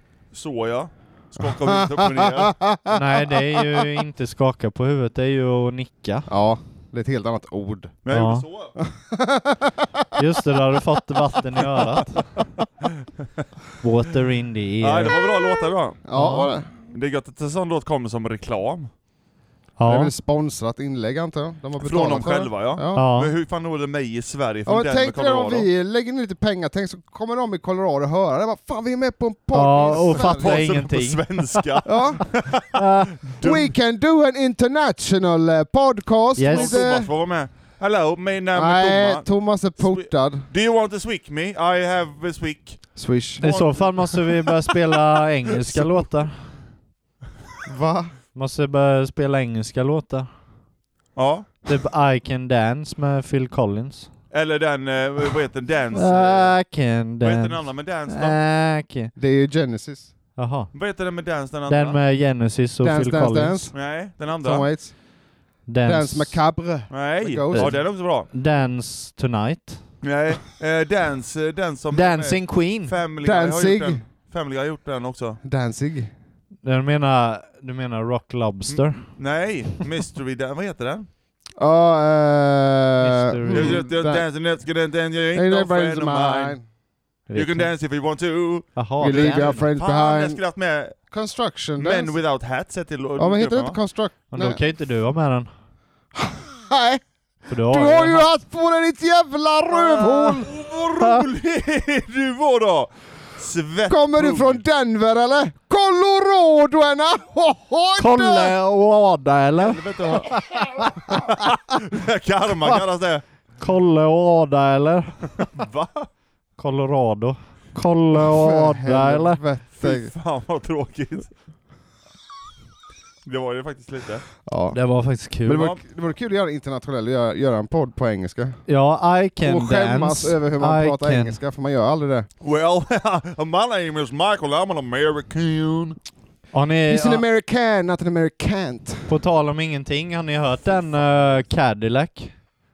Så ja. Skaka av huvudet upp och ner. Nej, det är ju inte skaka på huvudet, det är ju att nicka. Ja, det är ett helt annat ord. Men jag Ja. gjorde så. Just det, då har du fått vatten i örat. Water in the Nej, det ear. var bra låtar idag. Ja, var det? Det är gött att en sån låt kommer som reklam. Det är Ja, väl sponsrat inlägg antar jag? De har Från betalat dem för det. själva ja. Ja. ja. Men hur fan når det mig i Sverige Ja, från men Denver, tänk dig om Colorado? vi lägger ner lite pengar, tänk så kommer de i Colorado och höra det. Bara, Fan vi är med på en podd Ja, i Sverige." och fattar Vad som är ingenting. På svenska. Ja. We can do an international eh, podcast Yes. Och with... eh, Thomas får vara med. Hello, my name is Nej, Thomas. Thomas är portad. Do you want to swick me? I have a swick. Swish. I så fall måste vi börja spela engelska låtar. Va? Måste börja spela engelska låtar. Ja. Typ I can dance med Phil Collins. Eller den, eh, vad heter den? Dance. eh, I can Vad heter den dance. andra med Dance då? I can... Det är ju Genesis. Jaha. Vad heter den med Dance, den andra? Den med Genesis och Dance, Phil dance, Collins. dance. Nej, den Tom andra. Waits. Dance, Dance Macabre. Nej, The Ghost. ja den är också bra. Dance Tonight. Nej, eh, Dance, eh, den som... Dancing Queen. eh, Family Dancing. Guy har gjort den. Family Guy har gjort den också. Danzig. Du menar, du menar Rock Lobster? Mm. Nej, Mystery Dan, vad heter den? Ja, eh... Mystery. You Mm, just- just Dan- dance and let's get it, and you ain't no Everybody's friend of mine. mine. You can dance if you want to. Jaha, You leave den. your friends Fan, jag behind. skulle haft med Construction Men dance. without hats heter lo- Ja men heter gruppen, det inte va? Construct? Men då kan ju inte du vara med den. Nej, För du du har, har ju haft på dig ditt jävla rövhål! Åh, Ah, Vad rolig du var då! Svett Kommer du från Denver eller? Colorado henne! Kolla och Ada eller? Karma kallas det. Kolla och Ada eller? Va? Colorado. Kolla och Ada eller? Fy fan vad tråkigt. Det var ju faktiskt lite. Ja. Det var faktiskt Men det kul. vore, det vore kul att göra internationellt, göra, göra en podd på engelska. Ja, I can och skämmas dance. över hur man I pratar can. engelska, för man gör aldrig det. Well, my name is Michael, I'm an American. Har ni, He's an American, not an American. på tal om ingenting, har ni hört den eh, Cadillac?